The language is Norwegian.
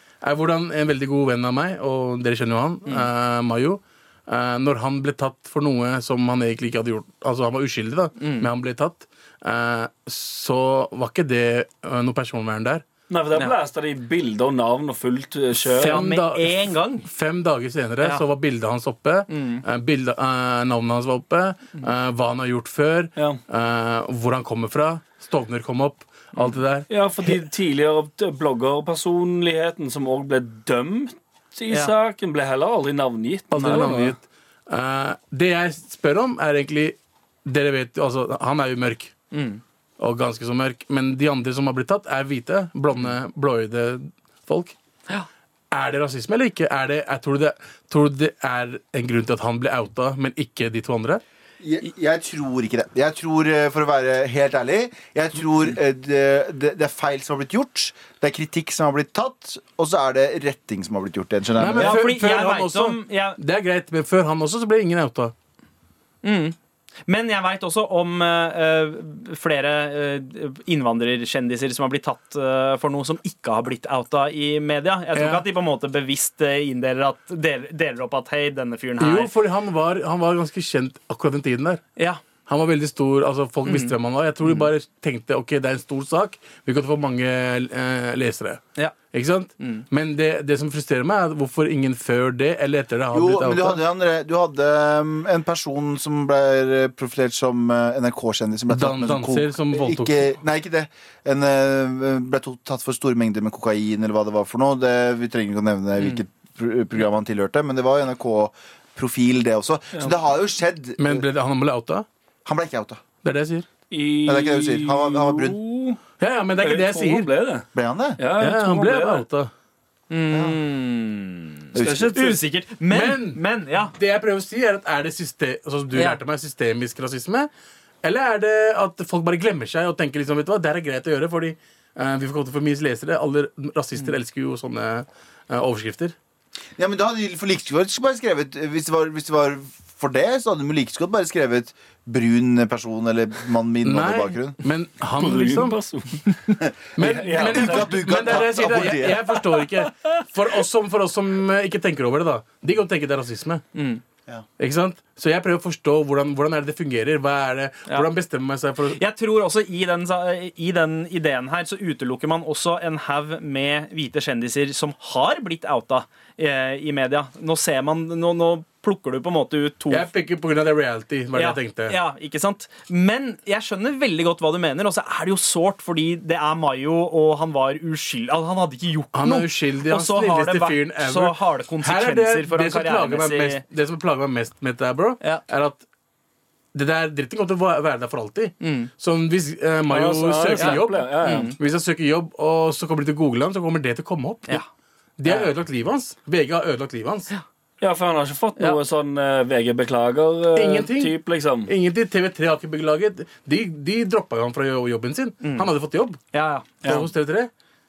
er hvordan en veldig god venn av meg, og dere kjenner jo han, Mm. eh, Mayo eh, Når han ble tatt for noe som han egentlig ikke hadde gjort Altså, han var uskyldig, da, Mm. men han ble tatt. eh, så var ikke det eh, noe personvern der. Nei, for Der blæsta de bilder og navn og fullt Ja, eh, kjør. med da- en gang. Fem dager senere Ja. Mm. så var bildet hans oppe. eh, bildet, eh, navnet hans var oppe. eh, hva han har gjort før. Ja. eh, hvor han kommer fra. Stovner kom opp. Alt det der. Ja, fordi tidligere t- bloggerpersonligheten som òg ble dømt i Ja. saken, ble heller aldri navngitt. Aldri Altså, navngitt. Eh, det jeg spør om, er egentlig Dere vet jo, altså, han er jo mørk. Og ganske så mørk. Men de andre som har blitt tatt, er hvite. Blonde, blåøyde folk. Er det rasisme eller ikke? Er det, jeg tror, det, tror det er en grunn til at han ble outa, men ikke de to andre? Jeg, jeg tror ikke det. Jeg tror, eh, For å være helt ærlig, jeg tror eh, det, det, det er feil som har blitt gjort. Det er kritikk som har blitt tatt, og så er det retting som har blitt gjort. igjen, skjønner Nei, jeg. men Ja, før, fordi før jeg han vet også om- jeg- Det er greit, men før han også så ble ingen outa. Men jeg veit også om eh, eh, flere eh, innvandrerkjendiser som har blitt tatt eh, for noe som ikke har blitt outa i media. Jeg tror Ja. ikke at de på en måte bevisst eh, inndeler at, deler, deler opp at hei, denne fyren her Jo, for han var, han var ganske kjent akkurat den tiden der. ja. Han var veldig stor, altså Folk visste hvem han var. Jeg tror de bare tenkte ok, det er en stor sak. Vi kan få mange eh, lesere. Ja. Ikke sant? Men det, det som frustrerer meg, er hvorfor ingen før det eller etter det har Jo, men blitt du outa. hadde, andre, du hadde um, en person som ble eh, profilert som eh, NRK-kjendis. som ble tatt Dan- med danser kok- som voldtok. Ikke, nei, ikke det. En, eh, ble to- tatt for store mengder med kokain, eller hva det var for noe. Det, vi trenger ikke å Mm. nevne hvilket pro program han tilhørte, men det var NRK-profil, det også. Så det har jo skjedd. Men ble det, han ble outa? Han ble ikke outa. Det er det jeg sier. I... Nei, det er ikke det du sier. Han var- han var brun. Jo. Ja, ja, men det er ikke det jeg tror han sier. Ble det. Ble han det? Ja, jeg Ja, tror han ble det. outa. Jeg husker. Usikkert. Usikkert. Men, Mm. Men- men, ja. Det jeg prøver å si, er at er det system, altså, som du Ja. lærte meg, systemisk rasisme? Eller er det at folk bare glemmer seg og tenker liksom, vet du hva, det her er greit å gjøre, fordi eh, vi får komme til for mye lesere. Alle rasister elsker jo sånne eh, overskrifter. Ja, men da hadde de for like godt bare skrevet eh, hvis det, var, hvis det var for det, så hadde de like godt bare skrevet brun person eller mann med innvandrerbakgrunn. men han liksom Men, men, men, Uka, buka, det er det jeg sier, det er- jeg, politiet. jeg forstår ikke. For oss, som, for oss som eh, ikke tenker over det, da. De kan tenke det er rasisme. Mm. Ja. Ikke sant? Så jeg prøver å forstå hvordan, hvordan er det det fungerer. Hva er det, Ja. Hvordan bestemmer man seg for å Jeg tror også i den, i den ideen her så utelukker man også en haug med hvite kjendiser som har blitt outa eh, i media. Nå ser man Nå, nå plukker du på en måte ut to Jeg fikk jo på grunn av det reality, var det ja, jeg tenkte. ja, ikke sant? Men jeg skjønner veldig godt hva du mener, og så er det jo sårt, fordi det er Mayo, og han var uskyldig al- Han hadde ikke gjort Han er noe. uskyldig. Og Han så har det snilleste fyren vært så ever. harde Her er konsekvenser det, for det, han som plager meg karrieremessig. mest, det som plager meg mest med dette, her, bro, Ja. er at det der dritten kommer til å va- være der for alltid. Mm. Som hvis eh, Mayo Ja, så- søker ja, jobb, ja, ja. Mm. Hvis han søker jobb, og så kommer de til å google ham, så kommer det til å komme opp. Ja. De har ødelagt livet hans. VG har ødelagt livet hans. Ja, for han har ikke fått noe Ja. sånn eh, VG Ingenting. beklager-type, liksom. Ingenting. TV3 har ikke beklaget. De, de droppa jo ham fra jo- jobben sin. Han hadde fått jobb Ja, Mm. ja. hos TV3.